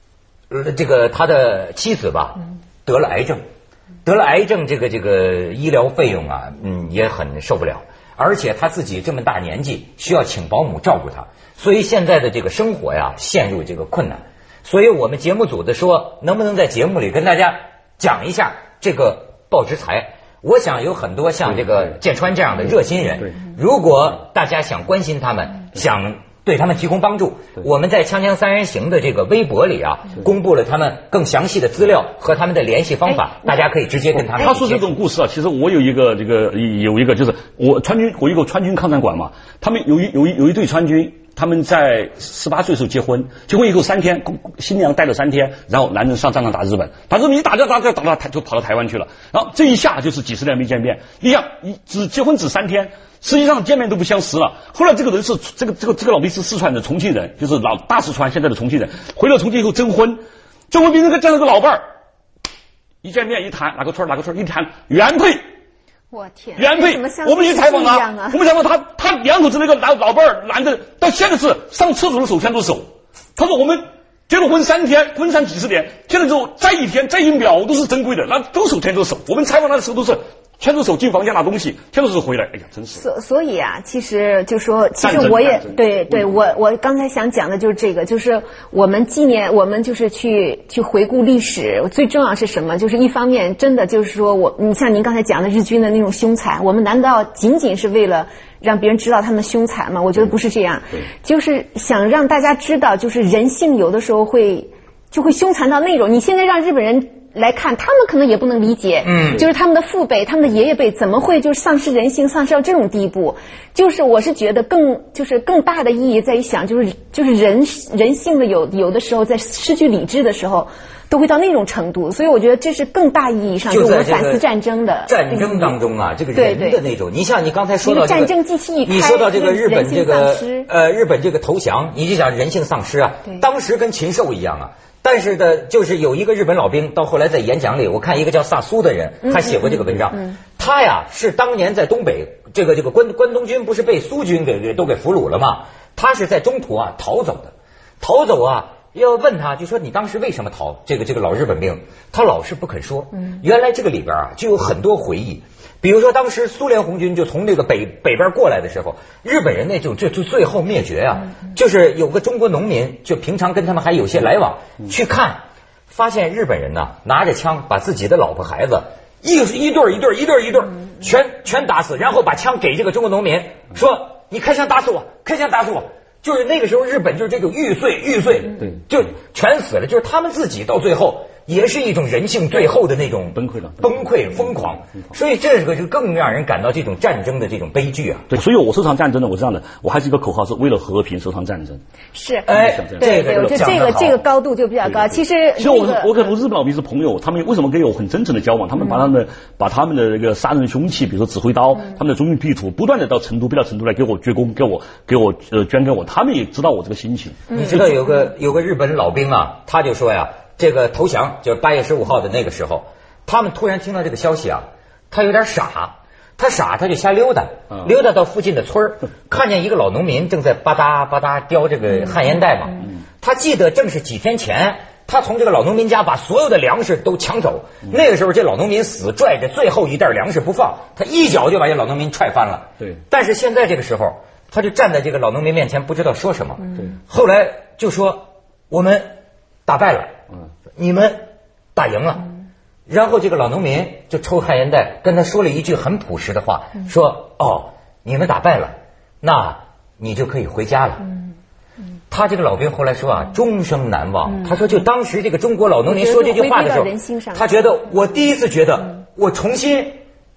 呃，这个他的妻子吧得了癌症，得了癌症，这个这个医疗费用啊，嗯，也很受不了。而且他自己这么大年纪，需要请保姆照顾他，所以现在的这个生活呀，陷入这个困难。所以我们节目组的说，能不能在节目里跟大家讲一下这个鲍直才？我想有很多像这个建川这样的热心对。人，如果大家想关心他们，想对他们提供帮助，我们在《锵锵三人行》的这个微博里啊，公布了他们更详细的资料和他们的联系方法，大家可以直接跟他们他说这种故事啊，其实我有一个这个有一个就是我川军，我有个川军抗战馆嘛，他们有一有一有一队川军，他们在十八岁时候结婚，结婚以后三天，新娘待了三天，然后男人上战场打日本，打日本一打就打就打到台就跑到台湾去了，然后这一下就是几十年没见面，一样一只结婚只三天。实际上见面都不相识了。后来这个人是这个这个这个老兵是四川的重庆人，就是老大四川现在的重庆人。回了重庆以后征婚，征婚变成个这样一个老伴儿，一见面一谈哪个村哪个村一谈原配我天，原配我们去采访他啊我们采访他，他两口子那个老老伴儿男的到现在是上厕所的手牵着手。他说我们结了婚三天，婚三几十年，结了之后再一天再一秒都是珍贵的，那都手牵着手。我们采访他的时候都是牵着手进房间拿东西，牵着手回来，哎呀，真是。所所以啊，其实就说，其实我也对对，我我刚才想讲的就是这个，就是我们纪念，我们就是去去回顾历史，最重要是什么？就是一方面，真的就是说我，你像您刚才讲的日军的那种凶残，我们难道仅仅是为了让别人知道他们凶残吗？我觉得不是这样，就是想让大家知道，就是人性有的时候会就会凶残到那种，你现在让日本人。来看，他们可能也不能理解，嗯就是他们的父辈、他们的爷爷辈怎么会就是丧失人性、丧失到这种地步？就是我是觉得更就是更大的意义在于想，就是就是人人性的有有的时候在失去理智的时候，都会到那种程度，所以我觉得这是更大意义上，就我们在反思战争的战争当中啊，这个人的那种，你像你刚才说到这个战争机器一开你说到这个日本这个呃日本这个投降，你就想人性丧失啊，当时跟禽兽一样啊。但是的，就是有一个日本老兵，到后来在演讲里，我看一个叫萨苏的人，他写过这个文章。他呀是当年在东北，这个这个关关东军不是被苏军给给都给俘虏了吗？他是在中途啊逃走的，逃走啊。要问他，就说你当时为什么逃？这个这个老日本兵，他老是不肯说。原来这个里边啊，就有很多回忆。比如说，当时苏联红军就从这个北北边过来的时候，日本人那种就就最后灭绝啊，就是有个中国农民，就平常跟他们还有些来往，去看，发现日本人呢拿着枪把自己的老婆孩子一一对儿一对儿一对儿一对儿全全打死，然后把枪给这个中国农民，说你开枪打死我，开枪打死我。就是那个时候，日本就是这种玉碎玉碎，对就全死了。就是他们自己到最后也是一种人性最后的那种崩溃了崩溃、疯狂。所以这个就更让人感到这种战争的这种悲剧啊。对，所以我收藏战争呢，我是这样的，我还是一个口号，是为了和平收藏战争。是，哎，对对，我觉得这个这个高度就比较高。其实，其实我我跟日本老兵是朋友，他们为什么跟我很真诚的交往？他们把他们把他们的那个杀人凶器，比如说指挥刀，他们的中印地图，不断的到成都、飞到成都来给我鞠躬，给我给我呃捐给我。他们也知道我这个心情。你知道有个有个日本老兵啊，他就说呀，这个投降就是八月十五号的那个时候，他们突然听到这个消息啊，他有点傻。他傻，他就瞎溜达，溜达到附近的村儿，看见一个老农民正在吧嗒吧嗒叼这个旱烟袋嘛。他记得正是几天前，他从这个老农民家把所有的粮食都抢走。那个时候，这老农民死拽着最后一袋粮食不放，他一脚就把这老农民踹翻了。对。但是现在这个时候，他就站在这个老农民面前，不知道说什么。对。后来就说：“我们打败了，你们打赢了。”然后这个老农民就抽旱烟袋，跟他说了一句很朴实的话，说：“哦，你们打败了，那你就可以回家了。”他这个老兵后来说啊，终生难忘。他说，就当时这个中国老农民说这句话的时候，他觉得我第一次觉得我重新